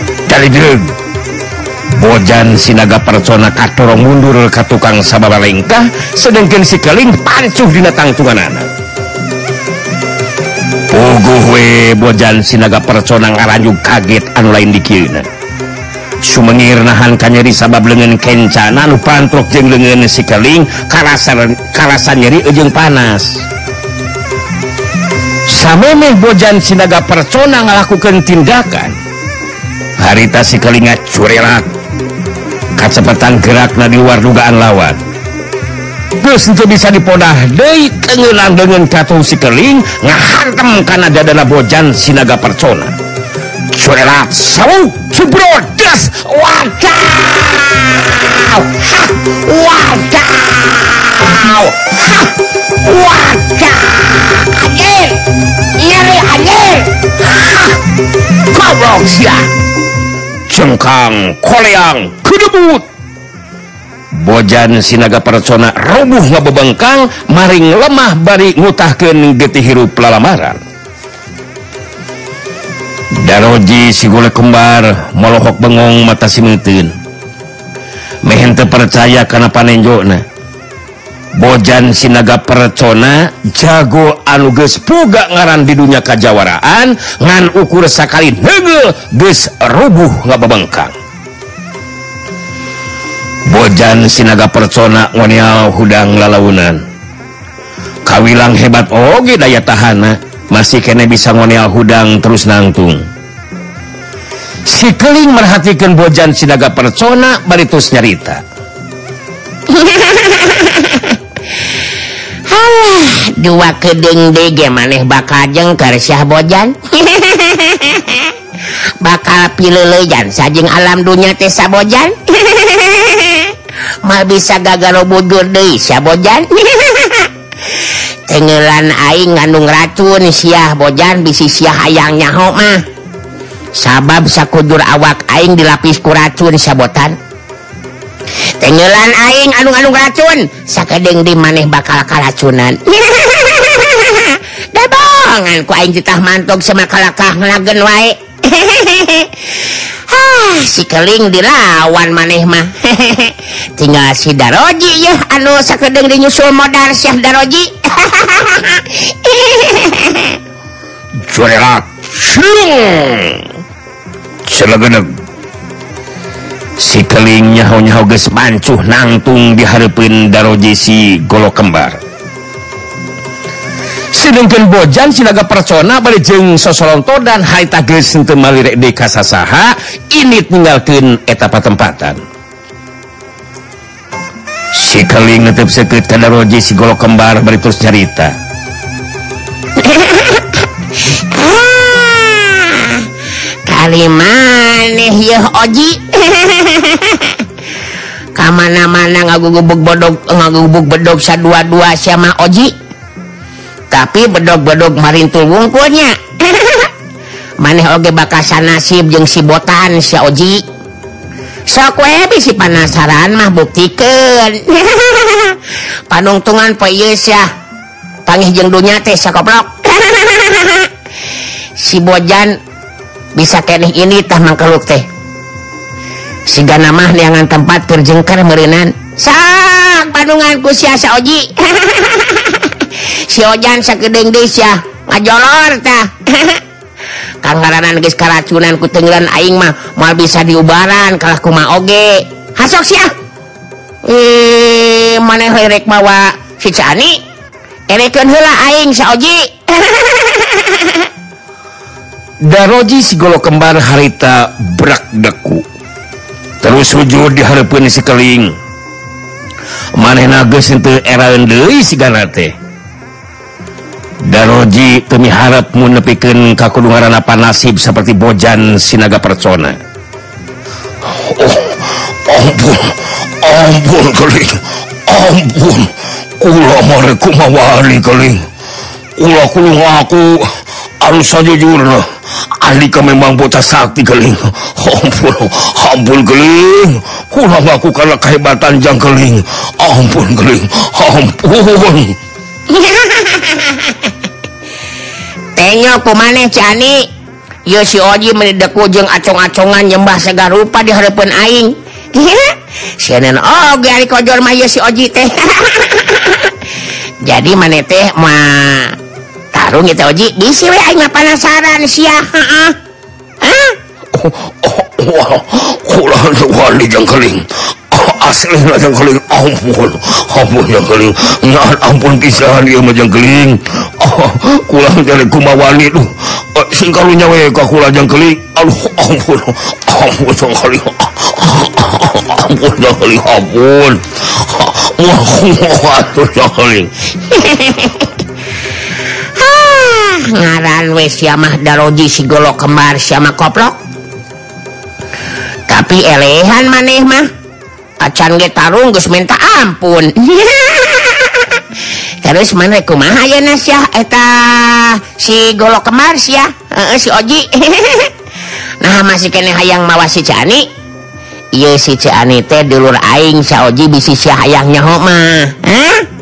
Bojan Sinaga persona Katorong mundur ke tukang sababa lengkah sedangkan si keling pancuh dinatangtungan anak Puguhwe Bojan Sinaga persona ngaranyu kaget anu lain dikirna Sumengir nahan kanyeri sabab lengan kencana nu pantrok jeng lengan si keling karasa, karasa nyeri ujung panas. samemeh bojan sinaga persona ngalakukan tindakan. Harita si kelingat curerat kecepatan gerak na di luar dugaan lawan. Terus itu bisa dipodah deui tengelang dengan katung si keling ngahantem kana dadana bojan sinaga persona. Curerat sawu cubrot wow, ha, wadaw, ha, wadaw, anjir, nyeri anjir, ha, goblok sia, cengkang, koleang, kedebut, bojan sinaga persona rubuh ngebebengkang maring lemah bari ngutahkeun getih hirup lalamaran. Daroji si golek kembar molohok bengong mata simeuteun mehente percaya karena panenjona Bojan Sinaga Percona jago anuges puga ngaran di dunia Kajawaraan ngan ukur sakali negel ges rubuh ngabebengkang Bojan Sinaga Percona ngonial hudang lalaunan. Kawilang hebat oge daya tahana masih kene bisa ngonial hudang terus nangtung. si keling merhatikan bojan sinaga persona baritus nyarita. Halah, dua kedeng dege maneh bakal jeng syah bojan. Bakal pilelejan sajeng alam dunia teh bojan mal bisa gagal bujur deui sabojan bojan. Tengelan aing ngandung racun siah bojan bisi siah hayang nyaho mah. sabab sakujur awak aing dilapis ku racun sabotan. Tenggelan aing anu-anu racun sakedeng di maneh bakal karacunan. Dabongan ku aing titah mantok semakalakah ngelagen wae. Ah, si keling dilawan maneh mah. Tinggal si Daroji ya anu sakedeng dinyusul modal Syekh Daroji. Jurelat Shung! selagenep sikeling nyaho-nyaho geus mancuh nangtung dihareupeun daroji si golo kembar. Sedengkeun bojan sinaga percona bari jeung sosolonto dan haita geus teu malirek deka ka sasaha init ninggalkeun eta patempatan. Sikeling netep seukeut ka daroji si golo kembar bari terus nyarita. Maneh kalimaneh Oji. Kamana-mana ngagugubuk bodog ngagubuk bedog sa dua-dua sama Oji. Tapi bedog-bedog marintul wungkulnya maneh oge bakasa nasib jeung si botan si Oji. Sok we bisi panasaran mah buktikeun. Panungtungan poe ieu sia. Pangih jeung dunya teh sakoplok si Bojan bisa keeh ini tah mangkeluk teh. Sehingga mah dengan tempat terjengkar merenan sang panunganku siasa Oji. Sijan sakedeng Desya kangaranan geus guys keracunan kutenggran Aing mah. Mal bisa diubaran kalah kumaha oge. Hasok sia. Eh mana rek mawa si Cani erekeun heula Aing sa Oji. Daroji sigolo kembar harita brak deku terus wujud di harapun sikeling maneh geus itu eran deui sigana teh. Daroji temi mun nepikeun ka kudu nasib seperti bojan sinaga persona Oh ampun ampun keling. Ampun. Kula mere kumawali keling. Kula kulo ngaku harus saja jurnah ahli kau memang bocah sakti keling. Ampun ampun keling. Kurang aku karena kehebatan jang keling. Ampun keling ampun. Tengok pemaneh cani yo si oji mendeku jeng acong-acongan nyembah segar rupa di harapan aing. CNN oh gari kojor mah si oji teh. Jadi mana teh mah sarung gituji dis penasaran si dijengkeling asliling ampun ampun ampun pisahan dia majengkeling oh, kurang dari kumawani tuh eh, sing kalunya we kakula jengkeling aduh ampun ampun jengkeling ampun jengkeling ampun. Wah ampun jengkeling ngaran we siamah daroji si golok kemar sama koplok. Tapi elehan maneh mah acan ge tarung geus minta ampun. Terus mana kumahaya nasyah eta sigolok kemar ya e -e, si Oji. Nah masih kene hayang mawa si Cani iya si Cani teh dulur aing si Oji bisi si hayang nyaho mah. Eh?